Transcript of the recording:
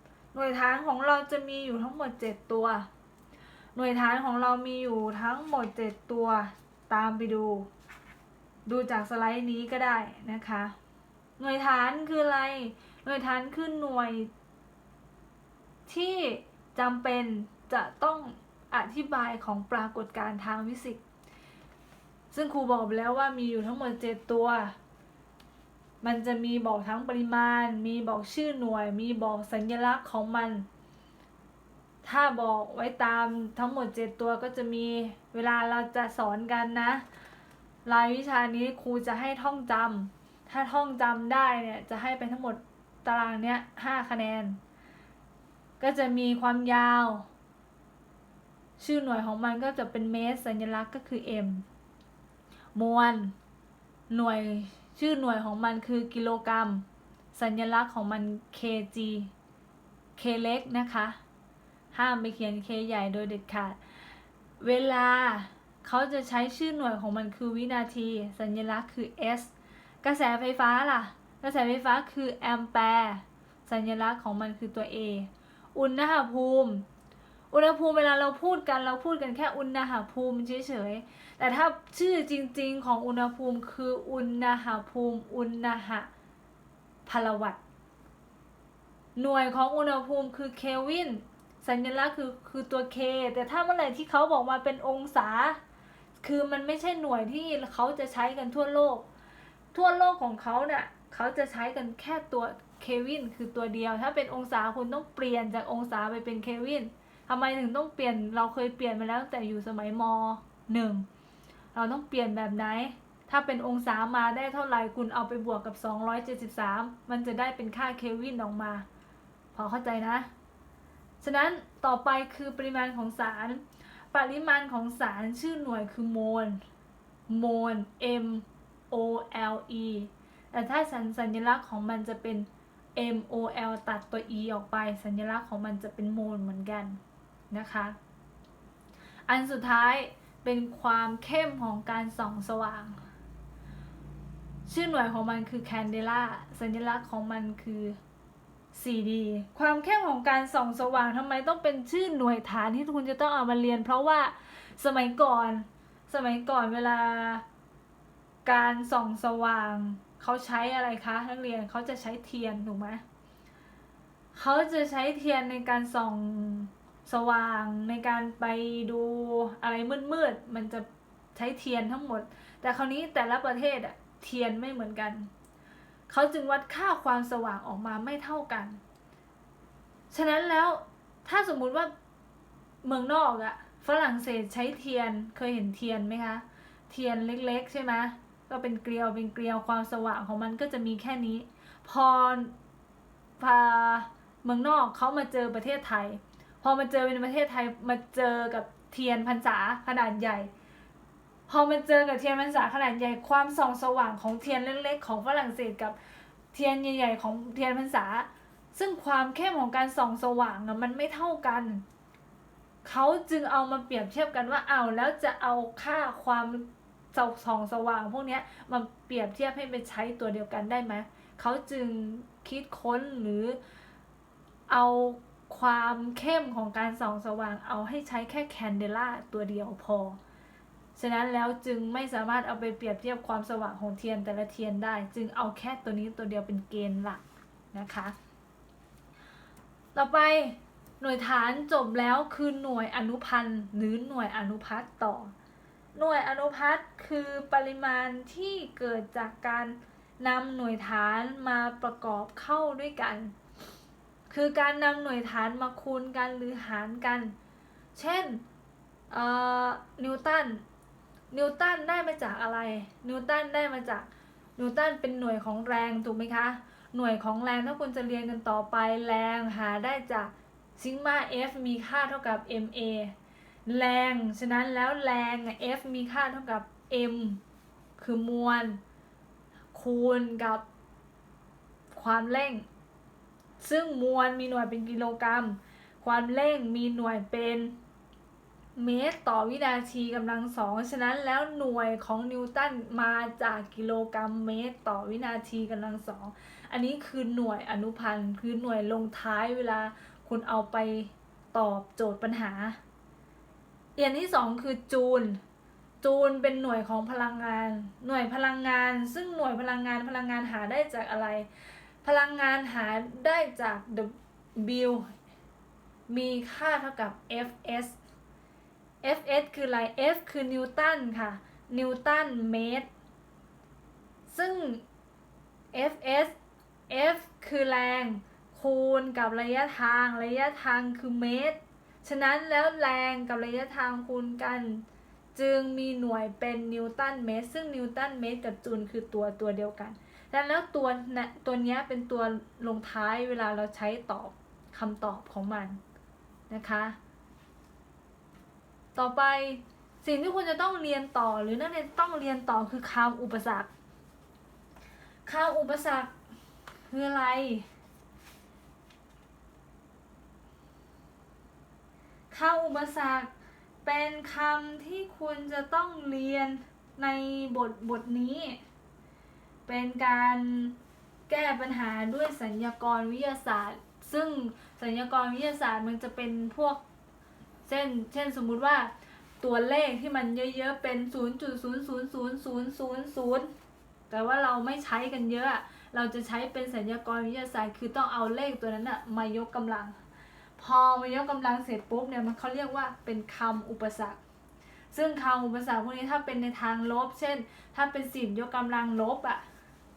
หน่วยฐานของเราจะมีอยู่ทั้งหมด 7 ตัว หน่วยฐานของเรามีอยู่ทั้งหมด 7 ตัวตามไปดู ดูจากสไลด์นี้ก็ได้นะคะ หน่วยฐานคืออะไร หน่วยฐานคือหน่วยที่จำเป็นจะต้อง อธิบายของปรากฏการณ์ทางฟิสิกส์ซึ่งครูบอกแล้วว่ามีอยู่ทั้งหมด 7 ตัว มันจะมีบอกทั้งปริมาณ มีบอกชื่อหน่วย มีบอกสัญลักษณ์ของมัน ถ้าบอกไว้ตามทั้งหมด 7 ตัวก็จะมีเวลาเราจะสอนกันนะ รายวิชานี้ครูจะให้ท่องจำ ถ้าท่องจำได้เนี่ยจะให้ไปทั้งหมดตารางเนี้ยห้าคะแนน ก็จะมีความยาว ชื่อหน่วยของมันก็จะเป็นเมตรสัญลักษณ์ก็คือ m มวล หน่วยชื่อหน่วยของมันคือกิโลกรัม สัญลักษณ์ของมัน kg k เล็กนะคะ ห้ามไปเขียน k ใหญ่โดยเด็ดขาด เวลาเขาจะใช้ชื่อหน่วยของมันคือวินาที สัญลักษณ์คือ s กระแสไฟฟ้าล่ะ กระแสไฟฟ้าคือแอมแปร์ สัญลักษณ์ของมันคือตัว A อุณหภูมิ อุณหภูมิเวลาเราพูดกันเราพูดกันแค่อุณหภูมิเฉยๆ แต่ถ้าชื่อจริง ๆ ของอุณหภูมิคืออุณหภูมิ อุณหพลวัตหน่วยของอุณหภูมิคือเคลวิน สัญลักษณ์คือคือตัว K แต่ถ้าเมื่อไหร่ที่เขาบอกมาเป็นองศา คือมันไม่ใช่หน่วยที่เขาจะใช้กันทั่วโลก ทั่วโลกของเขาเนี่ยเขาจะใช้กันแค่ตัวเควินคือตัวเดียว ถ้าเป็นองศาคุณต้องเปลี่ยนจากองศาไปเป็นเควิน ทำไมถึงต้องเปลี่ยนเราเคยเปลี่ยนมาแล้วตั้งแต่อยู่สมัยมหนึ่งเราต้องเปลี่ยนแบบไหน ถ้าเป็นองศามาได้เท่าไหร่คุณเอาไปบวกกับ 273 มันจะได้เป็นค่าเควินออกมา พอเข้าใจนะ ฉะนั้นต่อไปคือปริมาณของสาร ปริมาณของสารชื่อหน่วยคือโมล โมล M O L E แต่ถ้าสัญสัญลักษณ์ของมันจะเป็น M O L ตัดตัว E ออกไป สัญลักษณ์ของมันจะเป็นโมลเหมือนกัน นะคะ อันสุดท้ายเป็นความเข้มของการส่องสว่าง ชื่อหน่วยของมันคือ candela สัญลักษณ์ของมันคือ 4D ความเข้มของการส่องสว่างทำไมต้องเป็นชื่อหน่วยฐานที่คุณจะต้องเอามาเรียน เพราะว่าสมัยก่อน สมัยก่อนเวลาการส่องสว่างเขาใช้อะไรคะนักเรียนเขาจะใช้เทียนถูกไหมเขาจะใช้เทียนในการส่อง สว่างในการไปดูอะไรมืดๆมันจะใช้เทียนทั้งหมด แต่คราวนี้แต่ละประเทศอะเทียนไม่เหมือนกันเขาจึงวัดค่าความสว่างออกมาไม่เท่ากัน ฉะนั้นแล้วถ้าสมมุติว่าเมืองนอกอะฝรั่งเศสใช้เทียนเคยเห็นเทียนไหมคะ เทียนเล็กๆ ใช่ไหมก็เป็นเกลียวเป็นเกลียวความสว่างของมันก็จะมีแค่นี้ พอพาเมืองนอกเขามาเจอประเทศไทย พอมาเจอเป็นประเทศไทยมาเจอกับเทียนพรรษาขนาดใหญ่ พอมาเจอกับเทียนพรรษาขนาดใหญ่ความส่องสว่างของเทียนเล็ก ๆ ของฝรั่งเศสกับเทียนใหญ่ ๆ ของเทียนพรรษา ซึ่งความเข้มของการส่องสว่างอะมันไม่เท่ากันเขาจึงเอามาเปรียบเทียบกันว่าเอาแล้วจะเอาค่าความส่องสว่างพวกนี้มาเปรียบเทียบให้เป็นใช้ตัวเดียวกันได้ไหมเขาจึงคิดค้นหรือเอา ความเข้มของการส่องสว่างเอาให้ใช้แค่แคนเดล่าตัวเดียวพอ ฉะนั้นแล้วจึงไม่สามารถเอาไปเปรียบเทียบความสว่างของเทียนแต่ละเทียนได้ จึงเอาแค่ตัวนี้ตัวเดียวเป็นเกณฑ์หลักนะคะ ต่อไปหน่วยฐานจบแล้วคือหน่วยอนุพันธ์หรือหน่วยอนุพัฒน์ต่อ หน่วยอนุพัฒน์คือปริมาณที่เกิดจากการนำหน่วยฐานมาประกอบเข้าด้วยกัน คือการนำหน่วยฐานมาคูณกันหรือหารกัน เช่นนิวตัน นิวตันได้มาจากอะไร นิวตันได้มาจาก นิวตันเป็นหน่วยของแรงถูกไหมคะ หน่วยของแรงถ้าคุณจะเรียนกันต่อไปแรงหาได้จากซิกมา F มีค่าเท่ากับ ma แรง ฉะนั้นแล้วแรง F มีค่าเท่ากับ m คือมวล คูณกับความเร่ง ซึ่งมวลมีหน่วยเป็นกิโลกรัม ความเร่งมีหน่วยเป็นเมตรต่อวินาทีกำลังสองฉะนั้นแล้วหน่วยของนิวตันมาจากกิโลกรัมเมตรต่อวินาทีกำลังสอง อันนี้คือหน่วยอนุพันธ์คือหน่วยลงท้ายเวลาคุณเอาไปตอบโจทย์ปัญหาเอียนที่สองคือจูล จูลเป็นหน่วยของพลังงาน หน่วยพลังงาน ซึ่งหน่วยพลังงานพลังงานหาได้จากอะไร พลังงานหาได้จาก W มีค่าเท่ากับ Fs Fs คืออะไร F คือนิวตันค่ะ นิวตันเมตร ซึ่ง Fs F คือแรง คูณกับระยะทาง ระยะทางคือเมตร ฉะนั้นแล้วแรงกับระยะทางคูณกัน จึงมีหน่วยเป็นนิวตันเมตร ซึ่งนิวตันเมตรกับจูลคือตัวตัวเดียวกัน แล้วตัวนะตัวนี้เป็นตัวลงท้ายเวลาเราใช้ตอบคำตอบของมันนะคะ ต่อไปสิ่งที่คุณจะต้องเรียนต่อหรือนักเรียนต้องเรียนต่อคือคำอุปสรรคคำอุปสรรคคืออะไรคำอุปสรรคเป็นคำที่คุณจะต้องเรียนในบทบทนี้ เป็นการแก้ปัญหาด้วยสัญญากรวิทยาศาสตร์ ซึ่งสัญญากรวิทยาศาสตร์มันจะเป็นพวกเช่น เช่นสมมุติว่าตัวเลขที่มันเยอะๆเป็น 0.0000000 แต่ว่าเราไม่ใช้กันเยอะ เราจะใช้เป็นสัญญากรวิทยาศาสตร์คือต้องเอาเลขตัวนั้นอะมายกกำลัง พอมายกกำลังเสร็จปุ๊บเนี่ยมันเขาเรียกว่าเป็นคำอุปสรรค ซึ่งคำอุปสรรคพวกนี้ถ้าเป็นในทางลบ เช่น ถ้าเป็นสิบยกกำลังลบอะ